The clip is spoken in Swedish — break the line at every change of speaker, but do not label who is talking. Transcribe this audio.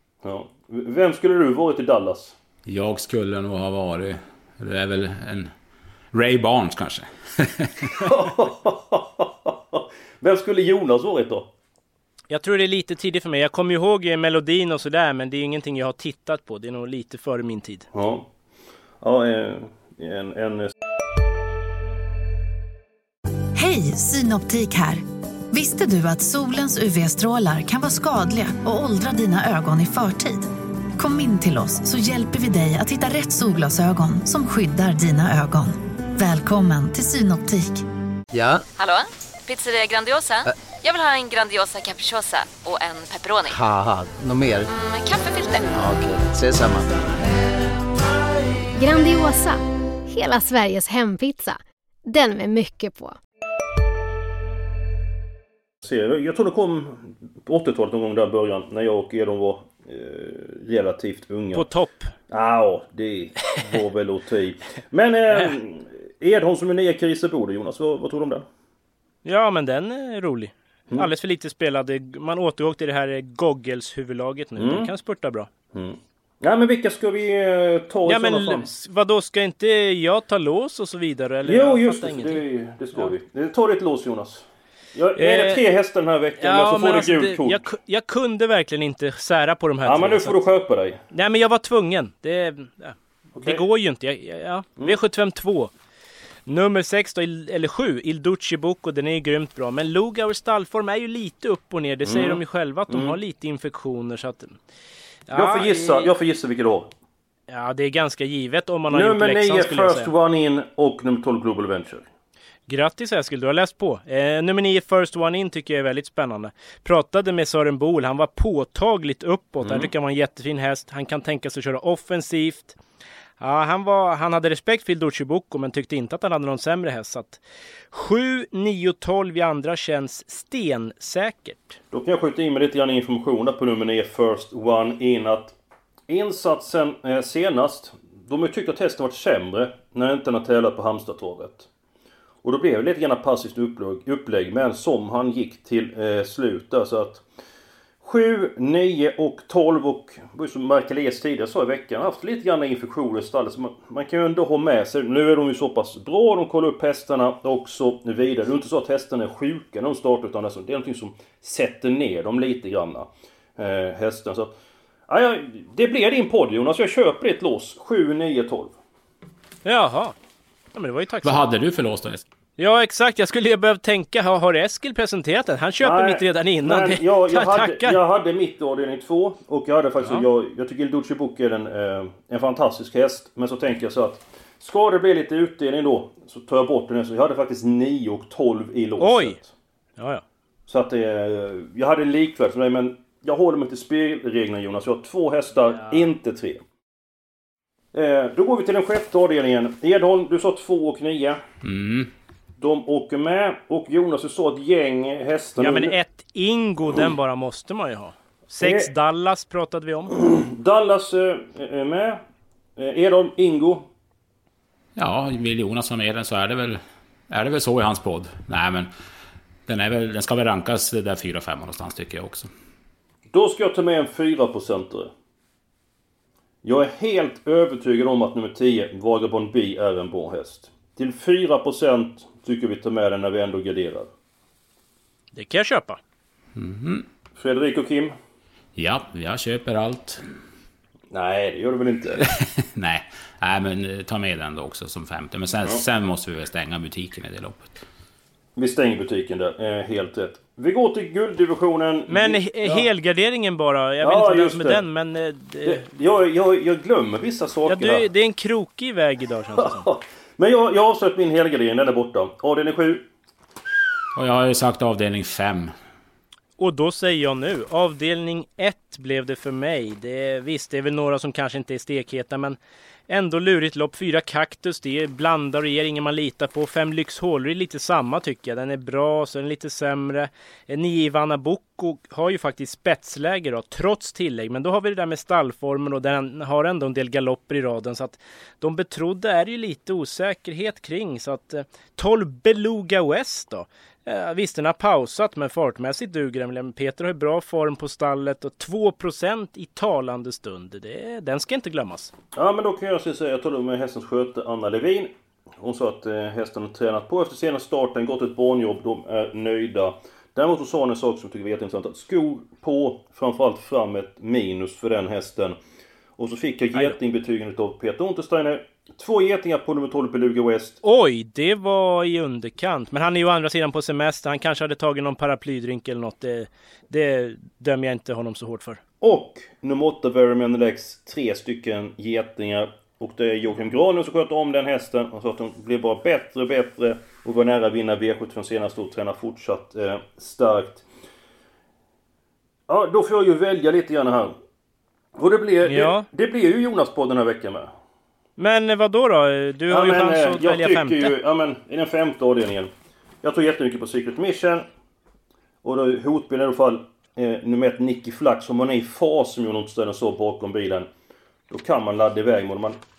Ja. Vem skulle du varit i Dallas?
Jag skulle nog ha varit... Det är väl en... Ray Barnes kanske.
Vem skulle Jonas varit då?
Jag tror det är lite tidigt för mig. Jag kommer ihåg melodin och sådär men det är ingenting jag har tittat på. Det är nog lite före min tid.
Ja. Ja, eh, en... en...
Hej, Synoptik här. Visste du att solens UV-strålar kan vara skadliga och åldra dina ögon i förtid? Kom in till oss så hjälper vi dig att hitta rätt solglasögon som skyddar dina ögon. Välkommen till Synoptik.
Ja?
Hallå? Pizzeria Grandiosa? Ä Jag vill ha en Grandiosa capriciosa och en pepperoni.
något mer? Mm,
en kaffefilter.
Ja, Okej, okay. ses samma.
Grandiosa, hela Sveriges hempizza. Den med mycket på.
Jag tror det kom på 80-talet någon gång där i början när jag och Edon var eh, relativt unga.
På topp?
Ja, det var väl att Men eh, Edholm som är nya Kriseboda Jonas, vad, vad tror du om den?
Ja men den är rolig. Mm. Alldeles för lite spelade. Man återgår till det här Goggles huvudlaget nu. Mm. Den kan spurta bra.
Mm. Ja men vilka ska vi eh, ta
ja, men fall? Vadå, ska inte jag ta lås och så vidare? Eller?
Jo just det, det, det ska ja. vi. Ta ditt lås Jonas. Ja, är det
Eh,
tre hästar den här veckan ja, så får du
alltså,
gult
det-
kort.
jag, jag kunde verkligen inte sära på de här
Ja, men
tre,
nu
så
får du skärpa dig.
Nej, men jag var tvungen. Det, ja, det
Okej.
går ju inte. Jag, jag, ja. V75 2. Nummer 6 då, eller 7, Il Duce Bocco, den är ju grymt bra. Men Lugauers stallform är ju lite upp och ner. Det säger
Mm.
de ju själva att de
Mm.
har lite infektioner så att...
Jag får gissa, jag får gissa vilket har.
Ja, det är ganska givet om man har
Nummer
gjort läxan
9
skulle jag
First
säga.
One In och nummer 12 Global Venture.
Grattis Eskil, du har läst på. Eh, nummer 9 First One In tycker jag är väldigt spännande. Pratade med Sören Bol, han var påtagligt uppåt.
Mm.
Han tycker han var en jättefin häst. Han kan tänka sig att köra offensivt. Ja, han, var, han hade respekt för Ildoci Bocco men tyckte inte att han hade någon sämre häst. Så att 7, 9, 12 i andra känns stensäkert.
Då kan jag skjuta in med lite grann information där på nummer 9 First One In att insatsen eh, senast, de har ju tyckt att hästen varit sämre när inte han har tävlat på Halmstadtravet. Och då blev det lite grann passivt upplägg, upplägg men som han gick till eh, slut där så att 7, 9 och 12 och som Michael Es tidigare sa i veckan, haft lite grann infektioner i stallet. Så man, man kan ju ändå ha med sig, nu är de ju så pass bra, de kollar upp hästarna och så vidare. Det är inte så att hästarna är sjuka när de startar utan det är någonting som sätter ner dem lite grann. Eh, hästen. Så, ja, ja, det blir din podd Jonas, jag köper ett lås. 7, 9, 12.
Jaha. Ja, men det var ju
Vad hade du för lås då? Eskil?
Ja, exakt. Jag skulle ju behöva tänka, har, har Eskil presenterat den? Han köper
Nej,
mitt redan innan.
men
Det-
jag, jag, hade, jag hade mitt i avdelning 2 och jag hade faktiskt,
Ja.
jag, jag tycker Duce Book är en, eh, en fantastisk häst. Men så tänker jag så att ska det bli lite utdelning då så tar jag bort den. Så jag hade faktiskt 9 och 12 i låset.
Oj! Ja, ja.
Så att det, eh, jag hade likvärdigt som dig men jag håller mig till spelreglerna Jonas. Jag har två hästar, inte tre. Eh, då går vi till den sjätte avdelningen. Edholm, du sa 2 och 9.
Mm.
De åker med. Och Jonas, du sa ett gäng hästar.
Ja, men ett Ingo, den bara måste man ju ha. Sex
Eh.
Dallas pratade vi om.
Dallas eh, är med. Eh, Edholm, Ingo.
Ja, vill Jonas ha med den så är det väl, är det väl så i hans podd. Nej, men den, är väl, den ska väl rankas där 4-5 någonstans tycker jag också.
Då ska jag ta med en 4-procentare. Jag är helt övertygad om att nummer 10, Vagabond B, är en bra häst. Till 4% tycker vi tar med den när vi ändå garderar.
Det kan jag köpa.
Fredrik och Kim?
Ja, jag köper allt.
Nej, det gör du väl inte?
Nej, nej men eh, ta med den då också som femte. Men sen, sen måste vi väl stänga butiken i det loppet.
Vi stänger butiken där, eh, helt rätt. Vi går till gulddivisionen.
Men he-
ja.
helgarderingen bara. Jag vet
Ja,
inte vad det. den, men... eh,
Det,
Det,
jag, jag, jag glömmer vissa
ja,
saker
du,
där.
det är en krokig väg idag känns det som.
Men jag, jag har avslöjat min helgardering, den är borta. Avdelning 7.
Och jag har ju sagt avdelning 5.
Och då säger jag nu, avdelning 1 blev det för mig. Det, visst, det är väl några som kanske inte är stekheta, men ändå lurigt lopp. Fyra Kaktus, det är blandar och ger ingen man litar på. Fem Lyxhålor är lite samma tycker jag. Den är bra, så den är lite sämre. Eh, nio Ivana Boko har ju faktiskt spetsläge då, trots tillägg. Men då har vi det där med stallformen och den har ändå en del galopper i raden. Så att de betrodda är ju lite osäkerhet kring. Så att eh, 12 Beluga West då. Eh, visst, den har pausat, men fartmässigt duger den. Peter har bra form på stallet och 2% i talande stund. Det, den ska inte glömmas.
Ja men då kan jag säga, jag tar med hästens sköte Anna Levin. Hon sa att eh, hästen har tränat på efter senaste starten, gått ett barnjobb, de är nöjda. Däremot så sa hon en sak som jag tycker var jätteintressant. Att skor på, framförallt fram ett minus för den hästen. Och så fick jag getingbetygen av Peter Untersteiner. Två getingar på nummer 12 Beluga West.
Oj, det var i underkant. Men han är ju å andra sidan på semester. Han kanske hade tagit någon paraplydrink eller något. Det, det dömer jag inte honom så hårt för.
Och nummer 8 Very Menelex, tre stycken getingar. Och det är Joakim Granlund som sköter om den hästen. Han sa att den blir bara bättre och bättre. Och var nära att vinna V75 senast och tränar fortsatt eh, starkt. Ja, då får jag ju välja lite grann här. Och det blir,
Ja.
det, det blir ju Jonas på den här veckan med.
Men vad då då? Du har ju chans
eh,
att
jag
välja femte.
ju, ja men i den femte avdelningen. Jag tror jättemycket på Secret Mission. Och då hotbilden i alla fall eh, nummer ett Nicky Flax. Om man är i fas som Jon Ottostönen så bakom bilen. Då kan man ladda iväg mot Man